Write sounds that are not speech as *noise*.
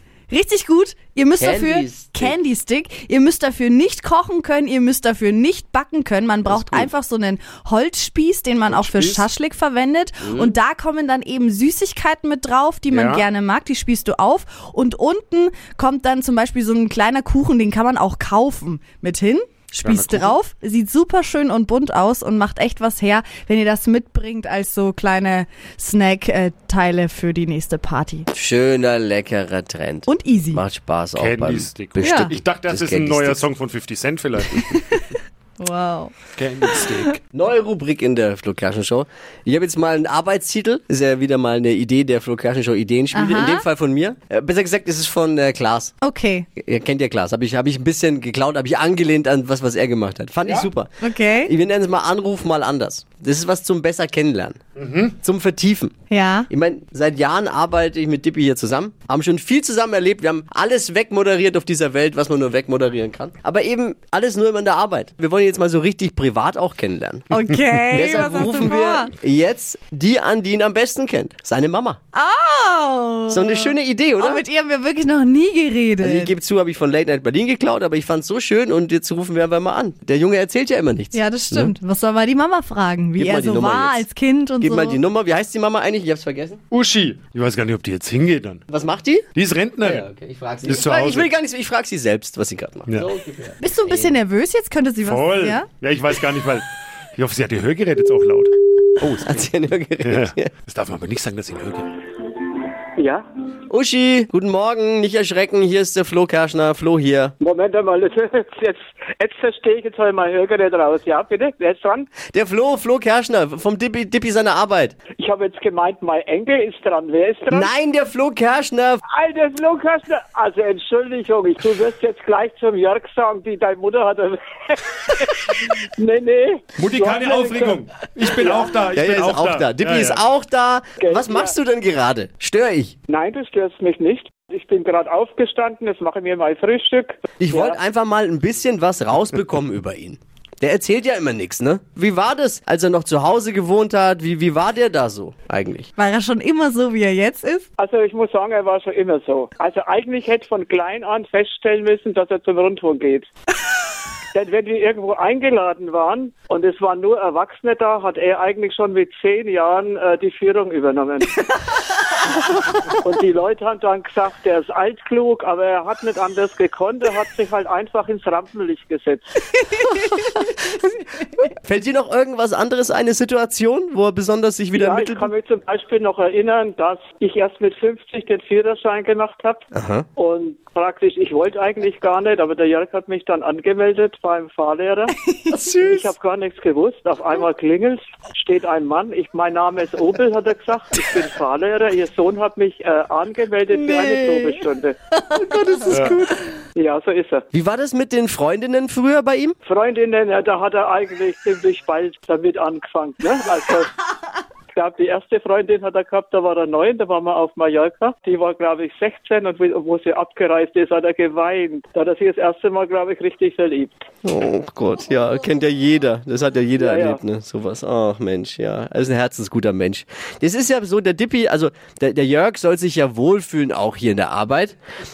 Richtig gut. Ihr müsst Candy dafür Stick. Candy Stick. Ihr müsst dafür nicht kochen können, ihr müsst dafür nicht backen können. Man braucht einfach so einen Holzspieß, den man auch für Holzspieß? Mhm. Schaschlik verwendet. Und da kommen dann eben Süßigkeiten mit drauf, die man Ja. gerne mag. Die spießt du auf. Und unten kommt dann zum Beispiel so ein kleiner Kuchen, den kann man auch kaufen mit hin. Spießt Kuchen. drauf, sieht super schön und bunt aus und macht echt was her, wenn ihr das mitbringt als so kleine Snack-Teile für die nächste Party. Schöner, leckerer Trend. Und easy. Macht Spaß auch Candy beim Stick. Bestücken. Ich dachte, das, des ist ein Candy neuer Sticks. Song von 50 Cent vielleicht. *laughs* Wow. Candy Stick. Neue Rubrik in der Flo Kerschner Show. Ich habe jetzt mal einen Arbeitstitel. Ist ja wieder mal eine Idee der Flo Kerschner Show Ideenspiele. Aha. In dem Fall von mir. Äh, besser gesagt, ist es von äh, Klaas. Okay. Ihr kennt ja Klaas. Habe ich, hab ich ein bisschen geklaut, habe ich angelehnt an was, was er gemacht hat. Fand ich super. Okay. Wir nennen es mal Anruf mal anders. Das ist was zum besser kennenlernen. Mhm. Zum Vertiefen. Ja. Ich meine, seit Jahren arbeite ich mit Dippy hier zusammen, haben schon viel zusammen erlebt, wir haben alles wegmoderiert auf dieser Welt, was man nur wegmoderieren kann. Aber eben alles nur immer in der Arbeit. Wir wollen ihn jetzt mal so richtig privat auch kennenlernen. Okay. *laughs* Deshalb was hast du rufen wir vor? jetzt die an, die ihn am besten kennt. Seine Mama. Oh. So eine schöne Idee, Oh, oder? mit ihr haben wir wirklich noch nie geredet. Also ich gebe zu, habe ich von Late Night Berlin geklaut, aber ich fand's so schön und jetzt rufen wir einfach mal an. Der Junge erzählt ja immer nichts. ja, das stimmt. Was soll mal die Mama fragen, wie Gib ne? mal er die so Nummer war jetzt. als Kind und Gib so. mal die Nummer. Wie heißt die Mama eigentlich? Ich hab's vergessen. Uschi. Ich weiß gar nicht, ob die jetzt hingeht dann. Was macht die? Die ist Rentnerin. ich frage sie. Ist Ich, zu frag, ich Hause. will gar nicht, ich frage sie selbst, was sie gerade macht. Ja. So ungefähr. Bist du ein bisschen nervös jetzt? Könnte sie was Voll. Ja? Ja? ich weiß gar nicht, weil. Ich hoffe, sie hat ihr Hörgerät jetzt auch laut. Oh, es hat sie ja nur geredet. Ja. Das darf man aber nicht sagen, dass sie ein Hörgerät Ja, Uschi, guten Morgen, nicht erschrecken, hier ist der Flo Kerschner, Flo hier. Moment einmal, das- jetzt, jetzt verstehe ich jetzt hol ich mein Hörgerät raus. Ja, bitte, wer ist dran? Der Flo, Flo Kerschner, vom Dippi, Dippi seiner Arbeit. Ich habe jetzt gemeint, mein Enkel ist dran. Wer ist dran? Nein, der Flo Kerschner. Alter Lukas, also Entschuldigung, ich, du wirst jetzt gleich zum Jörg sagen, die deine Mutter hat. *laughs* nee, nee. Mutti, Du keine hast ja Aufregung. gesagt- Ich bin auch da. Ich Ja, bin der ist auch da. Dippi Ja, ist ja. auch da. Gell, Was ja. machst du denn gerade? Stör ich? Nein, du störst mich nicht. Ich bin gerade aufgestanden, jetzt mache ich mir mein Frühstück. Ich Ja. wollte einfach mal ein bisschen was *laughs* rausbekommen über ihn. Der erzählt ja immer nichts, ne? Wie war das, als er noch zu Hause gewohnt hat? Wie, wie war der da so eigentlich? War er schon immer so, wie er jetzt ist? Also ich muss sagen, er war schon immer so. Also eigentlich hätte von klein an feststellen müssen, dass er zum Rundfunk geht. Denn wenn wir irgendwo eingeladen waren und es waren nur Erwachsene da, hat er eigentlich schon mit zehn Jahren äh, die Führung übernommen. und die Leute haben dann gesagt, der ist altklug, aber er hat nicht anders gekonnt, er hat sich halt einfach ins Rampenlicht gesetzt. Fällt dir noch irgendwas anderes ein, eine Situation, wo er besonders sich wieder Ja, ich mittelt? kann mich zum Beispiel noch erinnern, dass ich erst mit 50 den Führerschein gemacht habe. Und praktisch, ich wollte eigentlich gar nicht, aber der Jörg hat mich dann angemeldet beim Fahrlehrer. Ich habe gar nichts gewusst. Auf einmal klingelt, steht ein Mann. Ich, mein Name ist Obel, hat er gesagt. Ich bin Fahrlehrer. Ihr Sohn hat mich äh, angemeldet für eine Probestunde. Ja, so ist er. Wie war das mit den Freundinnen früher bei ihm? Freundinnen, ja, da hat er eigentlich ziemlich bald damit angefangen. Ne? Also, ich glaube, die erste Freundin hat er gehabt, da war er neun, da waren wir auf Mallorca. Die war, glaube ich, 16 und wie- wo sie abgereist ist, hat er geweint. Da hat er sich das erste Mal, glaube ich, richtig verliebt. Oh Gott, ja, kennt ja jeder. Das hat ja jeder Ja, ja. erlebt, ne? Sowas. Ach Mensch, ja. Er ist ein herzensguter Mensch. Das ist ja so, der Dippi, also der, der Jörg soll sich ja wohlfühlen, auch hier in der Arbeit.